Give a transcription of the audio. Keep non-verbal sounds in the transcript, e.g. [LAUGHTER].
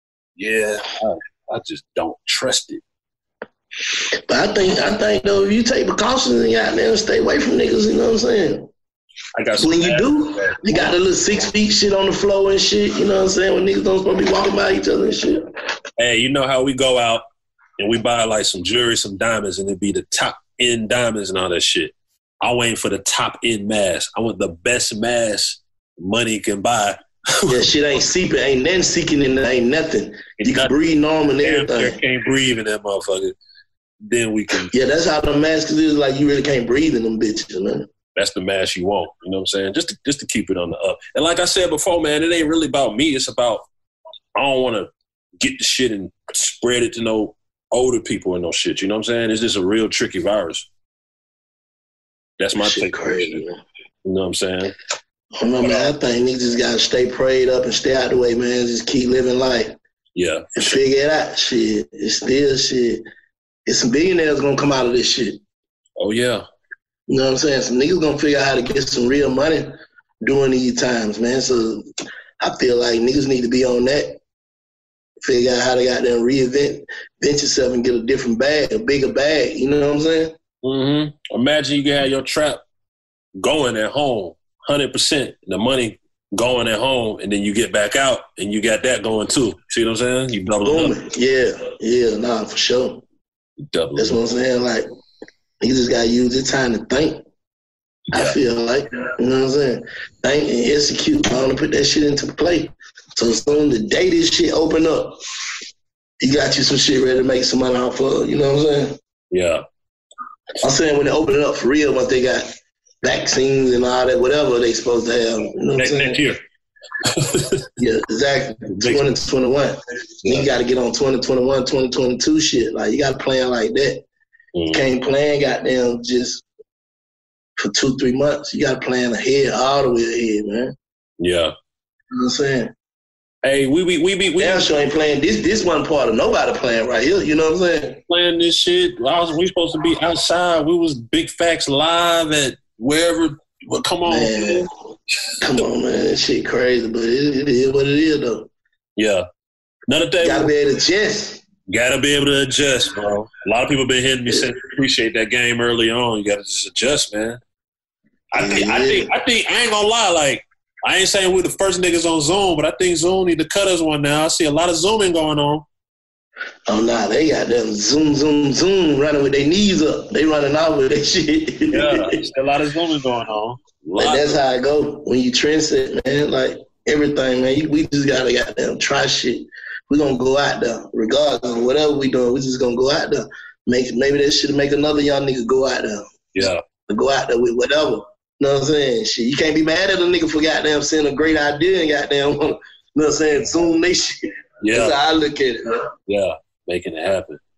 Yeah, I, just don't trust it. But I think I think though, if you take precautions and goddamn stay away from niggas, you know what I'm saying? I got When you do, you got a little six feet shit on the floor and shit, you know what I'm saying? When niggas don't supposed to be walking by each other and shit. Hey, you know how we go out and we buy like some jewelry, some diamonds, and it be the top end diamonds and all that shit. I waiting for the top end mask. I want the best mask money can buy. Yeah, [LAUGHS] shit ain't seeping, ain't nothing seeking in there, ain't nothing. You can breathe normal and everything. can't breathe in that motherfucker. Then we can. Yeah, that's how the mask is. Like you really can't breathe in them bitches, man. That's the mask you want. You know what I'm saying? Just to, just to keep it on the up. And like I said before, man, it ain't really about me. It's about I don't want to get the shit and spread it to no older people and no shit. You know what I'm saying? It's just a real tricky virus. That's my Shit take. crazy, man. You know what I'm saying? I don't know, man. I think niggas just gotta stay prayed up and stay out the way, man. Just keep living life Yeah. and figure it out. Shit, it's still shit. It's some billionaires gonna come out of this shit. Oh yeah. You know what I'm saying? Some niggas gonna figure out how to get some real money during these times, man. So I feel like niggas need to be on that. Figure out how to got them reinvent, vent yourself and get a different bag, a bigger bag. You know what I'm saying? Mm-hmm. Imagine you can have your trap going at home, hundred percent. The money going at home, and then you get back out, and you got that going too. See what I'm saying? You double it up. Yeah, yeah, nah, for sure. Double That's what. I'm saying. Like, you just gotta use this time to think. I feel like, you know what I'm saying? Think and execute. I want to put that shit into play. So soon the day this shit open up, you got you some shit ready to make some money off of. You know what I'm saying? Yeah. I'm saying when they open it up for real, once they got vaccines and all that, whatever they supposed to have. You know Next, next year. [LAUGHS] Yeah, exactly. 2021. You got to get on 2021, 2022 shit. Like, you got to plan like that. Mm. You can't plan goddamn just for two, three months. You got to plan ahead, all the way ahead, man. Yeah. You know what I'm saying? Hey, we be we be we Damn sure ain't playing this. This one part of nobody playing right here. You know what I'm saying? playing this shit. I was we supposed to be outside. We was big facts live at wherever. Well, come on, Man, come on, man. That shit crazy, but it, it is what it is, though. Yeah. Another thing. Gotta be able to adjust. Gotta be able to adjust, bro. A lot of people been hitting me saying appreciate that game early on. You gotta just adjust, man. I think, I think, I think, I ain't gonna lie. Like, I ain't saying we're the first niggas on Zoom, but I think Zoom need to cut us one now. I see a lot of zooming going on. Oh, nah, they got them zoom, zoom, zoom running with their knees up. They running out with that [LAUGHS] shit. Yeah, a lot of zooming going on. Like that's how I go when you trendset, man. Like everything, man. You, we just gotta goddamn try shit. We gonna go out there, regardless of whatever we doing. We just gonna go out there. Make maybe that shit make another young nigga go out there. Yeah. Go out there with whatever. You know what I'm saying? Shit, you can't be mad at a nigga for goddamn saying a great idea and goddamn, you [LAUGHS] know what I'm saying? Zoom they shit. Yeah. That's how I look at it, man. Yeah, making it happen.